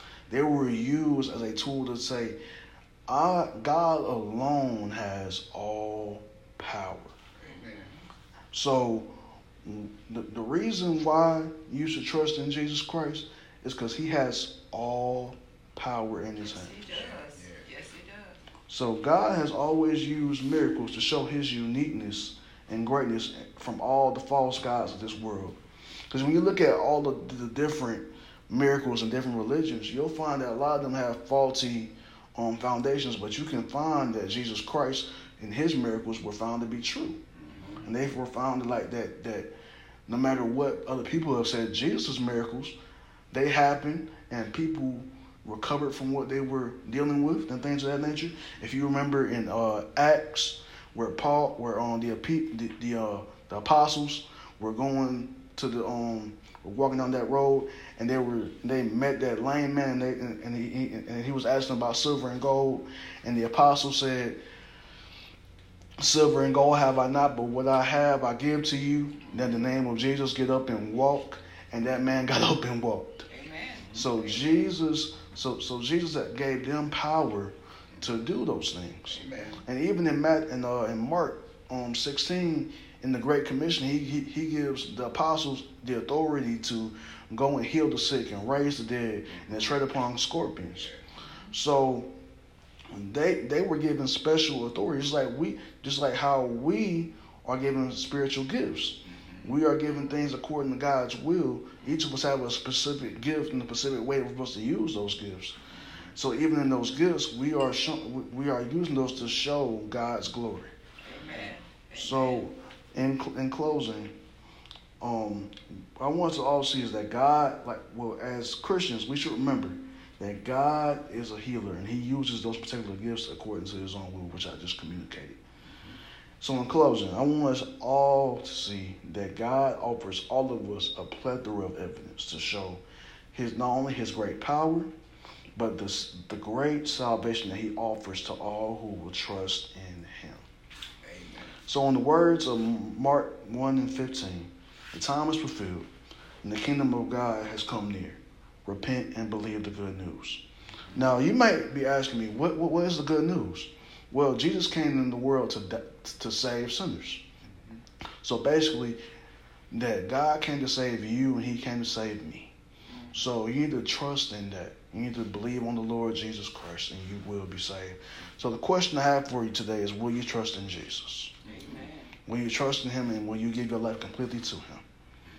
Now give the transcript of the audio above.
They were used as a tool to say, "I- God alone has all power. Amen. So the, the reason why you should trust in Jesus Christ is because he has all power in his Yes, hand. he does. Yeah. Yes, he does. So God has always used miracles to show his uniqueness and greatness from all the false gods of this world. Because when you look at all the, the different miracles and different religions, you'll find that a lot of them have faulty um, foundations, but you can find that Jesus Christ and his miracles were found to be true. And they were found like that, that no matter what other people have said, Jesus' miracles, they happened and people recovered from what they were dealing with and things of that nature. If you remember in uh, Acts, where Paul, where on the the the, uh, the apostles were going to the um were walking down that road and they were they met that lame man and they and, and he, he and he was asking about silver and gold and the apostle said silver and gold have I not but what I have I give to you then the name of Jesus get up and walk and that man got up and walked Amen. So Jesus, so so Jesus that gave them power to do those things. Amen. And even in Matt and uh, in Mark um 16 in the Great Commission, he, he he gives the apostles the authority to go and heal the sick and raise the dead and tread upon scorpions. So they they were given special authority, just like we just like how we are given spiritual gifts. We are given things according to God's will. Each of us have a specific gift and a specific way we're supposed to use those gifts. So even in those gifts, we are show, we are using those to show God's glory. Amen. So, in in closing, um, I want us to all see is that God, like well, as Christians, we should remember that God is a healer and He uses those particular gifts according to His own will, which I just communicated. So, in closing, I want us all to see that God offers all of us a plethora of evidence to show His not only His great power, but the the great salvation that He offers to all who will trust in Him. Amen. So, in the words of Mark 1 and 15, the time is fulfilled, and the kingdom of God has come near. Repent and believe the good news. Now, you might be asking me, what, what, what is the good news? Well, Jesus came in the world to, to save sinners. So, basically, that God came to save you and He came to save me. So, you need to trust in that. You need to believe on the Lord Jesus Christ, and you will be saved. So, the question I have for you today is Will you trust in Jesus? Amen. Will you trust in Him and will you give your life completely to Him?